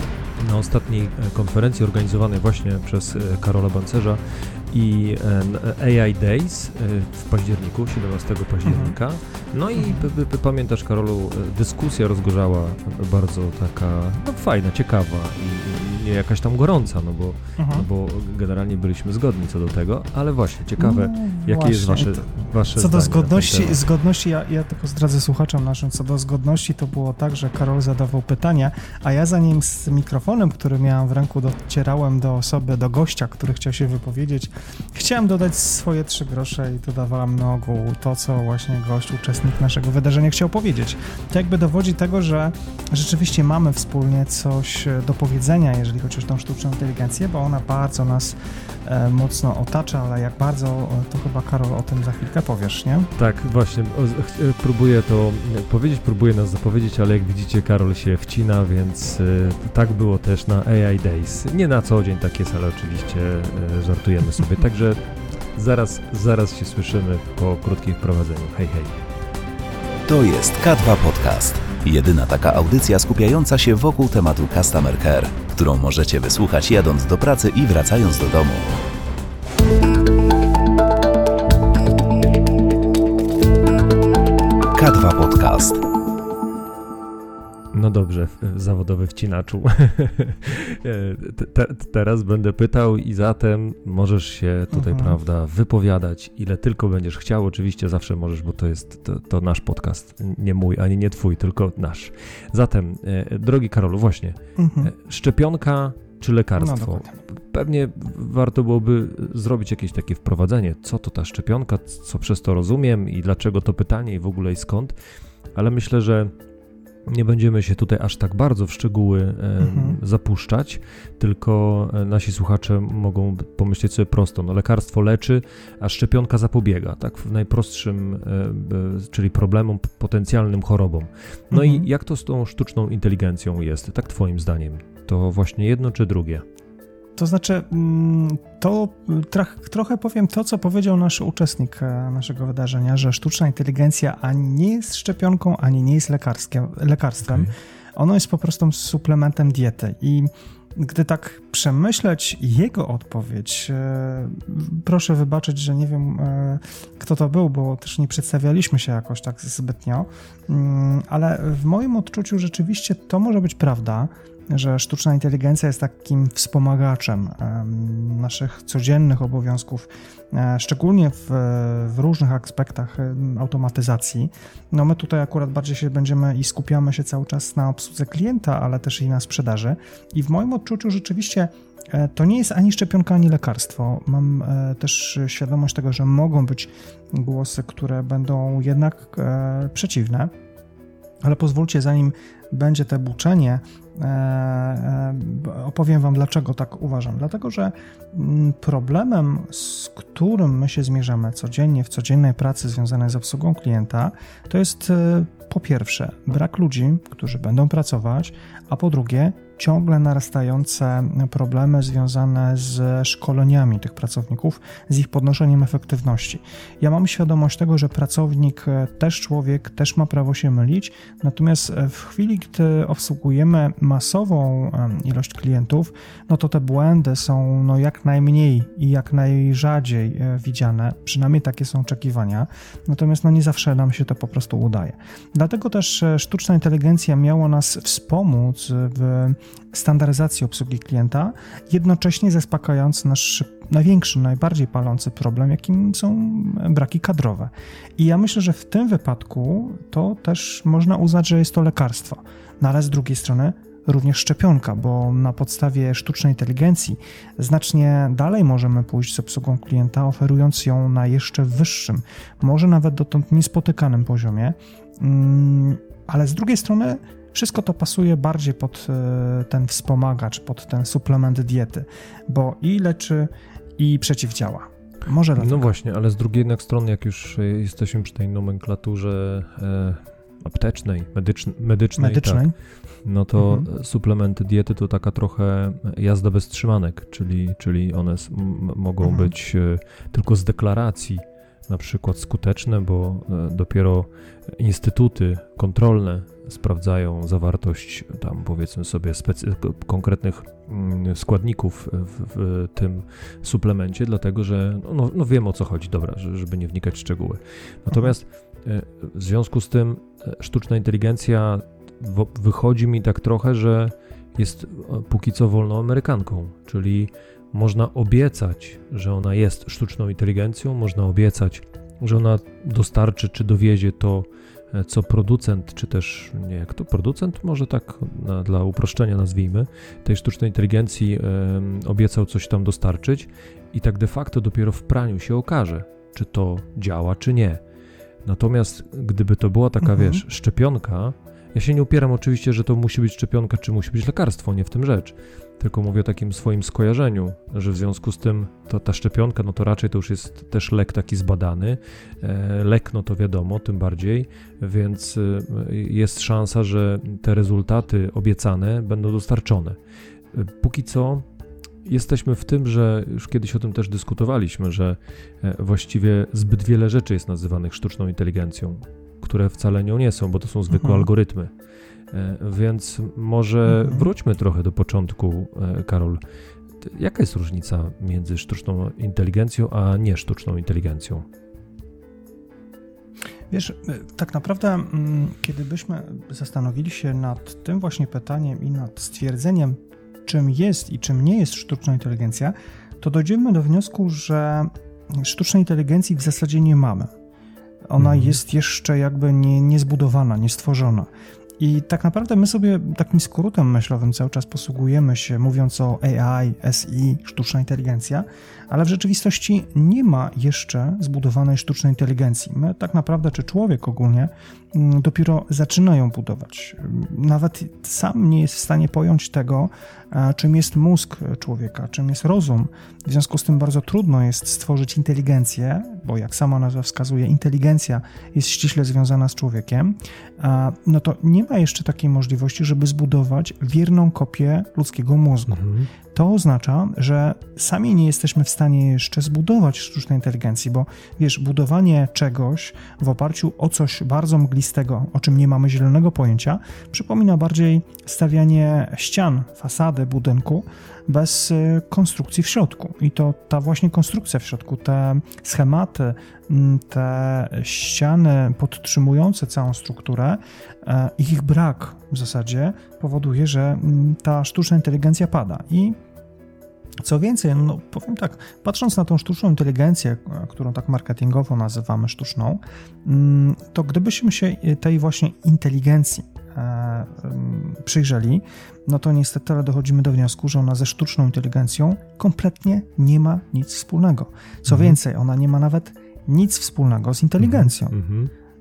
na ostatniej e, konferencji organizowanej właśnie przez Karola Bancerza i AI Days w październiku, 17 października. Mhm. No i pamiętasz, Karolu, dyskusja rozgorzała bardzo taka no, fajna, ciekawa i, nie jakaś tam gorąca, no bo, mhm. no bo generalnie byliśmy zgodni co do tego, ale właśnie ciekawe, no, jakie właśnie, jest wasze, wasze Co do zgodności, zgodności ja, ja tylko zdradzę słuchaczom naszym, co do zgodności to było tak, że Karol zadawał pytania, a ja zanim z mikrofonem, który miałem w ręku, docierałem do osoby, do gościa, który chciał się wypowiedzieć, chciałem dodać swoje trzy grosze i dodawałem na ogół to, co właśnie gość, uczestnik naszego wydarzenia chciał powiedzieć. To jakby dowodzi tego, że rzeczywiście mamy wspólnie coś do powiedzenia, jeżeli chodzi o tą sztuczną inteligencję, bo ona bardzo nas e, mocno otacza, ale jak bardzo, to chyba Karol o tym za chwilkę powiesz, nie? Tak, właśnie, e, próbuję to powiedzieć, próbuję nas zapowiedzieć, ale jak widzicie Karol się wcina, więc e, tak było też na AI Days. Nie na co dzień tak jest, ale oczywiście e, żartujemy sobie, także zaraz, zaraz się słyszymy po krótkim wprowadzeniu. Hej, hej. To jest K2 Podcast. Jedyna taka audycja skupiająca się wokół tematu Customer Care, którą możecie wysłuchać jadąc do pracy i wracając do domu. K2 Podcast. No dobrze, zawodowy wcinaczu. te, teraz będę pytał i zatem możesz się tutaj, mhm. prawda, wypowiadać, ile tylko będziesz chciał. Oczywiście zawsze możesz, bo to jest to, to nasz podcast, nie mój, ani nie twój, tylko nasz. Zatem, e, drogi Karolu, właśnie, mhm. E, szczepionka czy lekarstwo? No, Pewnie warto byłoby zrobić jakieś takie wprowadzenie, co to ta szczepionka, co przez to rozumiem i dlaczego to pytanie i w ogóle i skąd, ale myślę, że nie będziemy się tutaj aż tak bardzo w szczegóły mhm. zapuszczać, tylko e, nasi słuchacze mogą pomyśleć sobie prosto, no lekarstwo leczy, a szczepionka zapobiega, tak, w najprostszym, e, czyli problemom, potencjalnym chorobom. No mhm. i jak to z tą sztuczną inteligencją jest, tak twoim zdaniem? To właśnie jedno czy drugie? To znaczy, mm, to trochę powiem to, co powiedział nasz uczestnik e, naszego wydarzenia, że sztuczna inteligencja ani nie jest szczepionką, ani nie jest lekarstwem. Okay. Ono jest po prostu suplementem diety. I gdy tak przemyśleć jego odpowiedź, e, proszę wybaczyć, że nie wiem, e, kto to był, bo też nie przedstawialiśmy się jakoś tak zbytnio, mm, ale w moim odczuciu rzeczywiście to może być prawda że sztuczna inteligencja jest takim wspomagaczem naszych codziennych obowiązków, e, szczególnie w, w, różnych aspektach automatyzacji. No my tutaj akurat bardziej się będziemy i skupiamy się cały czas na obsłudze klienta, ale też i na sprzedaży. I w moim odczuciu rzeczywiście e, to nie jest ani szczepionka, ani lekarstwo. Mam e, też świadomość tego, że mogą być głosy, które będą jednak przeciwne. Ale pozwólcie, zanim będzie te buczenie, e, e, opowiem Wam, dlaczego tak uważam. Dlatego, że mm, problemem, z którym my się zmierzamy codziennie w codziennej pracy związanej z obsługą klienta, to jest e, po pierwsze brak ludzi, którzy będą pracować, a po drugie ciągle narastające problemy związane z szkoleniami tych pracowników, z ich podnoszeniem efektywności. Ja mam świadomość tego, że pracownik, e, też człowiek, też ma prawo się mylić, natomiast e, w chwili, gdy obsługujemy masową ilość klientów, no to te błędy są no, jak najmniej i jak najrzadziej e, widziane, przynajmniej takie są oczekiwania, natomiast no, nie zawsze nam się to po prostu udaje. Dlatego też sztuczna inteligencja miała nas wspomóc w standaryzacji obsługi klienta, jednocześnie zaspokajając nasz największy, najbardziej palący problem, jakim są braki kadrowe. I ja myślę, że w tym wypadku to też można uznać, że jest to lekarstwo. No ale z drugiej strony również szczepionka, bo na podstawie sztucznej inteligencji znacznie dalej możemy pójść z obsługą klienta, oferując ją na jeszcze wyższym, może nawet dotąd niespotykanym poziomie. Mm, ale z drugiej strony wszystko to pasuje bardziej pod e, ten wspomagacz, pod ten suplement diety, bo i leczy, i przeciwdziała. Może dlatego. No właśnie, ale z drugiej jednak strony, jak już jesteśmy przy tej nomenklaturze e, aptecznej, medycznej, medycznej tak, no to mhm. suplementy diety to taka trochę jazda bez trzymanek, czyli, czyli one mogą mhm. być e, tylko z deklaracji na przykład skuteczne, bo e, dopiero instytuty kontrolne sprawdzają zawartość tam powiedzmy sobie konkretnych mm, składników w, w, tym suplemencie, dlatego że no, no, no wiem o co chodzi, dobra, żeby nie wnikać w szczegóły. Natomiast e, w związku z tym e, sztuczna inteligencja wychodzi mi tak trochę, że jest póki co wolną Amerykanką, czyli można obiecać, że ona jest sztuczną inteligencją, można obiecać, że ona dostarczy czy dowiezie to, e, co producent, czy też nie jak to producent, może tak na, dla uproszczenia nazwijmy, tej sztucznej inteligencji e, obiecał coś tam dostarczyć i tak de facto dopiero w praniu się okaże, czy to działa, czy nie. Natomiast gdyby to była taka, mhm. wiesz, szczepionka, ja się nie upieram oczywiście, że to musi być szczepionka, czy musi być lekarstwo, nie w tym rzecz tylko mówię o takim swoim skojarzeniu, że w związku z tym to, ta szczepionka, no to raczej to już jest też lek taki zbadany. E, lek, no to wiadomo, tym bardziej, więc e, jest szansa, że te rezultaty obiecane będą dostarczone. E, póki co jesteśmy w tym, że już kiedyś o tym też dyskutowaliśmy, że właściwie zbyt wiele rzeczy jest nazywanych sztuczną inteligencją, które wcale nią nie są, bo to są zwykłe mhm. algorytmy. E, więc może mhm. wróćmy trochę do początku, e, Karol. Jaka jest różnica między sztuczną inteligencją a nie sztuczną inteligencją? Wiesz, e, tak naprawdę, mm, kiedy byśmy zastanowili się nad tym właśnie pytaniem i nad stwierdzeniem, czym jest i czym nie jest sztuczna inteligencja, to dojdziemy do wniosku, że sztucznej inteligencji w zasadzie nie mamy. Ona mhm. jest jeszcze jakby nie, niezbudowana, niestworzona. I tak naprawdę my sobie takim skrótem myślowym cały czas posługujemy się, mówiąc o AI, SI, sztuczna inteligencja, ale w rzeczywistości nie ma jeszcze zbudowanej sztucznej inteligencji. My tak naprawdę, czy człowiek ogólnie, mm, dopiero zaczyna ją budować. Nawet sam nie jest w stanie pojąć tego, czym jest mózg człowieka, czym jest rozum. W związku z tym bardzo trudno jest stworzyć inteligencję, bo jak sama nazwa wskazuje, inteligencja jest ściśle związana z człowiekiem, no to nie ma jeszcze takiej możliwości, żeby zbudować wierną kopię ludzkiego mózgu. Mhm. To oznacza, że sami nie jesteśmy w stanie jeszcze zbudować sztucznej inteligencji, bo wiesz, budowanie czegoś w oparciu o coś bardzo mglistego, o czym nie mamy zielonego pojęcia, przypomina bardziej stawianie ścian, fasady budynku bez y, konstrukcji w środku. I to ta właśnie konstrukcja w środku, te schematy, te ściany podtrzymujące całą strukturę, e, ich brak w zasadzie powoduje, że ta sztuczna inteligencja pada. I co więcej, no powiem tak, patrząc na tą sztuczną inteligencję, którą tak marketingowo nazywamy sztuczną, mm, to gdybyśmy się tej właśnie inteligencji e, mm, przyjrzeli, no to niestety dochodzimy do wniosku, że ona ze sztuczną inteligencją kompletnie nie ma nic wspólnego. Co mhm. więcej, ona nie ma nawet nic wspólnego z inteligencją. Mhm. mhm.